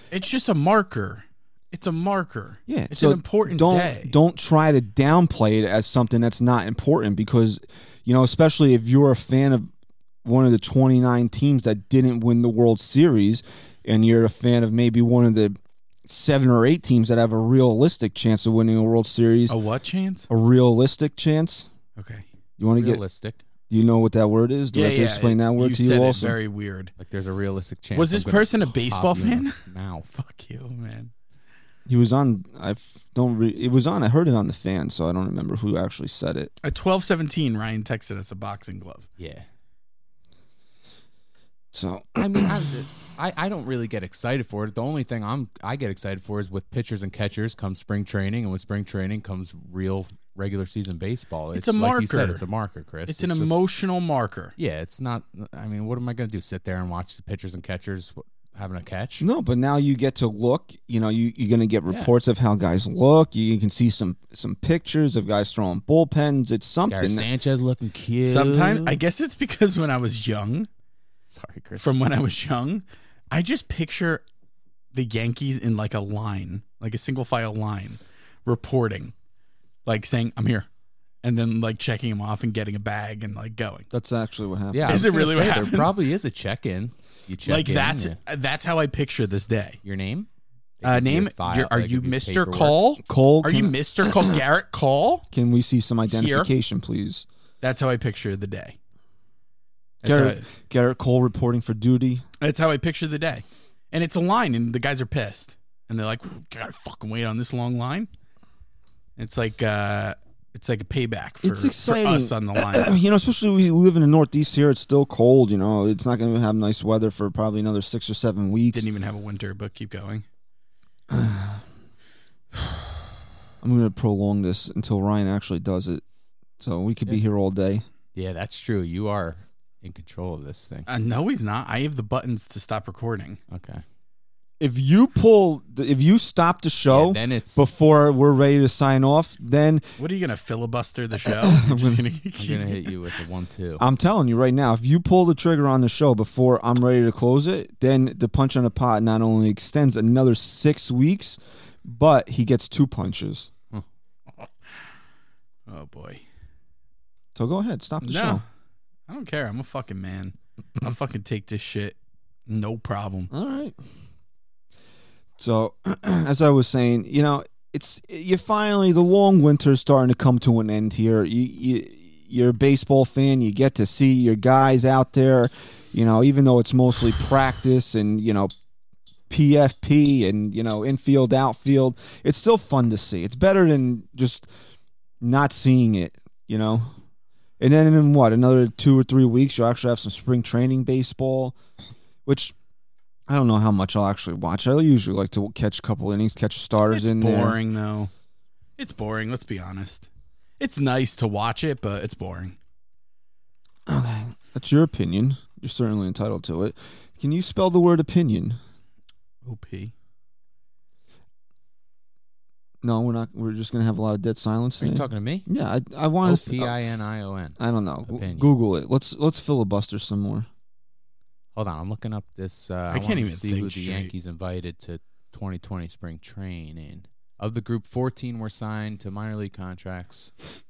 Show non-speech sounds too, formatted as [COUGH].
It's just a marker. It's a marker. Yeah, it's so an important don't, day. Don't try to downplay it as something that's not important because, you know, especially if you're a fan of one of the 29 teams that didn't win the World Series, and you're a fan of maybe one of the seven or eight teams that have a realistic chance of winning a World Series, a what chance? a realistic chance. Okay. You want to get? Realistic. Do you know what that word is? Do I yeah, have to yeah, explain that word to you said it also? very weird. Like there's a realistic chance. Was I'm this gonna person a pop baseball you in the [LAUGHS] Mouth. Fuck you, man. he was on. I f- don't. Re- it was on. I heard it on the fan, so I don't remember who actually said it. At twelve seventeen, Ryan texted us a boxing glove. Yeah. So I mean, I, I I don't really get excited for it. The only thing I'm I get excited for is with pitchers and catchers comes spring training, and with spring training comes real regular season baseball. It's a like you said, marker. it's a marker, Chris. It's an just- emotional marker. Yeah, it's not. I mean, what am I going to do? Sit there and watch the pitchers and catchers w- having a catch? no, but now you get to look. You know, you you're gonna get reports of how guys look. You, you can see some some pictures of guys throwing bullpens. It's something. Gary Sanchez looking cute. Sometimes I guess it's because when I was young, [LAUGHS] sorry, Chris. from when I was young, I just picture the Yankees in like a line, like a single file line, reporting, like saying I'm here, and then like checking them off and getting a bag and like going. That's actually what happened. yeah, I Is was it gonna really say, what There happens? probably is a check-in. You check like in, that's yeah. that's how I picture this day. your name. They Uh, give you a name? file, you're- are they you give Mr. paperwork. Call? Cole, Are can, you Mr. Call [COUGHS] Garrett Call? can we see some identification, please? That's how I picture the day. That's, Garrett, how, Garrett Cole reporting for duty. that's how I picture the day. And it's a line, and the guys are pissed. And they're like, gotta fucking wait on this long line. It's like uh it's like a payback for, It's for exciting. us on the [CLEARS THROAT] line. Uh, you know, especially we live in the Northeast here. It's still cold. You know, it's not going to have nice weather for probably another six or seven weeks. Didn't even have a winter, but keep going. I'm going to prolong this until Ryan actually does it, so we could be here all day. Yeah, that's true. You are in control of this thing. Uh, no, he's not. I have the buttons to stop recording. Okay. If you pull, if you stop the show Yeah, then it's before we're ready to sign off, then What are you gonna filibuster [LAUGHS] the show? I'm just gonna, I'm keep, gonna hit you with the one two. I'm telling you right now, if you pull the trigger on the show before I'm ready to close it, then the punch on the pot not only extends another six weeks, but he gets two punches. Oh boy. So go ahead, stop the No. show. I don't care. I'm a fucking man. I'll fucking take this shit. No problem. All right. So, [CLEARS THROAT] as I was saying, you know, it's you finally the long winter's starting to come to an end here. You, you you're a baseball fan, you get to see your guys out there. You know, even though it's mostly practice and you know PFP and you know infield outfield, it's still fun to see. It's better than just not seeing it. You know. And then in what another two or three weeks, you'll actually have some spring training baseball, which I don't know how much I'll actually watch. I usually like to catch a couple innings, catch starters It's in [CLEARS THROAT] there. boring though. It's boring, let's be honest. It's nice to watch it, but it's boring. That's your opinion. You're certainly entitled to it. Can you spell the word opinion? OP. No, we're not. We're just gonna have a lot of dead silence. Are you today. talking to me? Yeah, I, I O want p to. i n i o n. I don't know. Opinion. Google it. Let's let's filibuster some more. Mm-hmm. Hold on, I'm looking up this. Uh, I, can't wanna even see think who the straight. Yankees invited to 2020 spring training. Of the group, 14 were signed to minor league contracts,